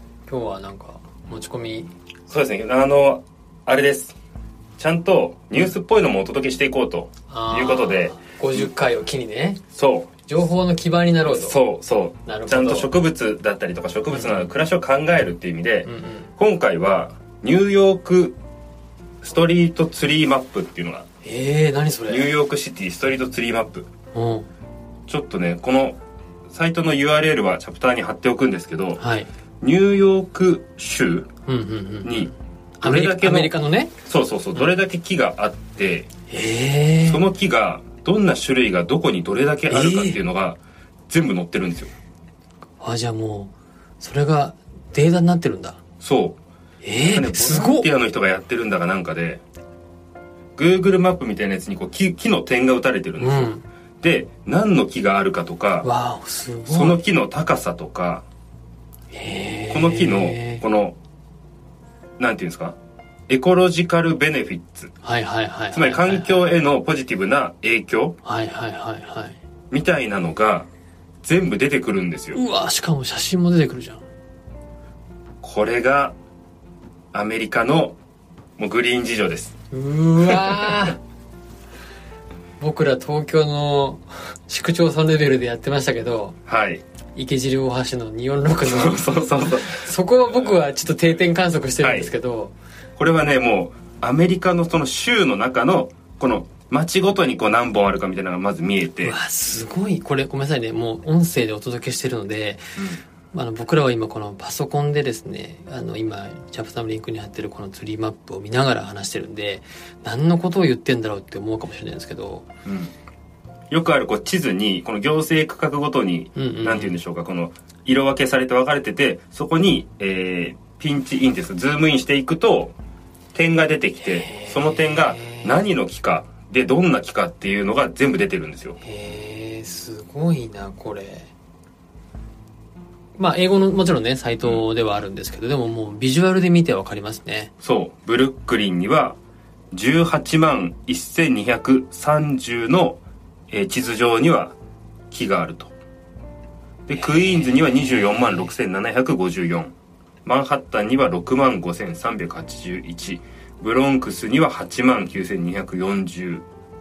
今日はなんか持ち込みそうですねあのあれですちゃんとニュースっぽいのもお届けしていこうとあーいうことで50回を機にねそ情報の基盤になろううとそうそなるうほどちゃんと植物だったりとか植物の暮らしを考えるっていう意味で、うんうん今回はニューヨークストリートツリーマップっていうのがえー、何それニューヨークシティストリートツリーマップうんちょっとねこのサイトの URL はチャプターに貼っておくんですけどはいニューヨーク州うんうんうんにアどメれリだカけアのメリカのねそうそうそうどれだけ木があってええその木がどんな種類がどこにどれだけあるかっていうのが全部載ってるんですよあじゃあもうそれがデータになってるんだそうえなんかー、ねすボラごンっティアの人がやってるんだかなんかで Google マップみたいなやつにこう木木の点が打たれてるんうですよ、んで何の木があるかとかわあすごいその木の高さとかえーこの木のこのなんていうんですかエコロジカルベネフィッツはいはいはいはいつまり環境へのポジティブな影響はいはいはいはいみたいなのが全部出てくるんですようわしかも写真も出てくるじゃんこれがアメリカのもうグリーン事情ですうわー僕ら東京の市区町村レベルでやってましたけどはい 池尻大橋の246そうそのうそうそうそこは僕はちょっと定点観測してるんですけど、これはねもうアメリカのその州の中のこの町ごとにこう何本あるかみたいなのがまず見えうてわすごいこれごめんなさいねもう音声でお届けしてるので、あの僕らは今このパソコンでですねあの今チャプターのリンクに貼ってるこのツリーマップを見ながら話してるんで何のことを言ってんだろうって思うかもしれないんですけどうんよくあるこう地図にこの行政区画ごとにうんうんうんなんて言うんでしょうかこの色分けされて分かれててそこに、えーピンチインっていうんですかズームインしていくと点が出てきてその点が何の木かでどんな木かっていうのが全部出てるんですよへえすごいなこれまあ英語のもちろんねサイトではあるんですけど、でももうビジュアルで見てわかりますねそうブルックリンには18万1230の、えー地図上には木があるとでクイーンズには24万6754マンハッタンには6万5381ブロンクスには8万9240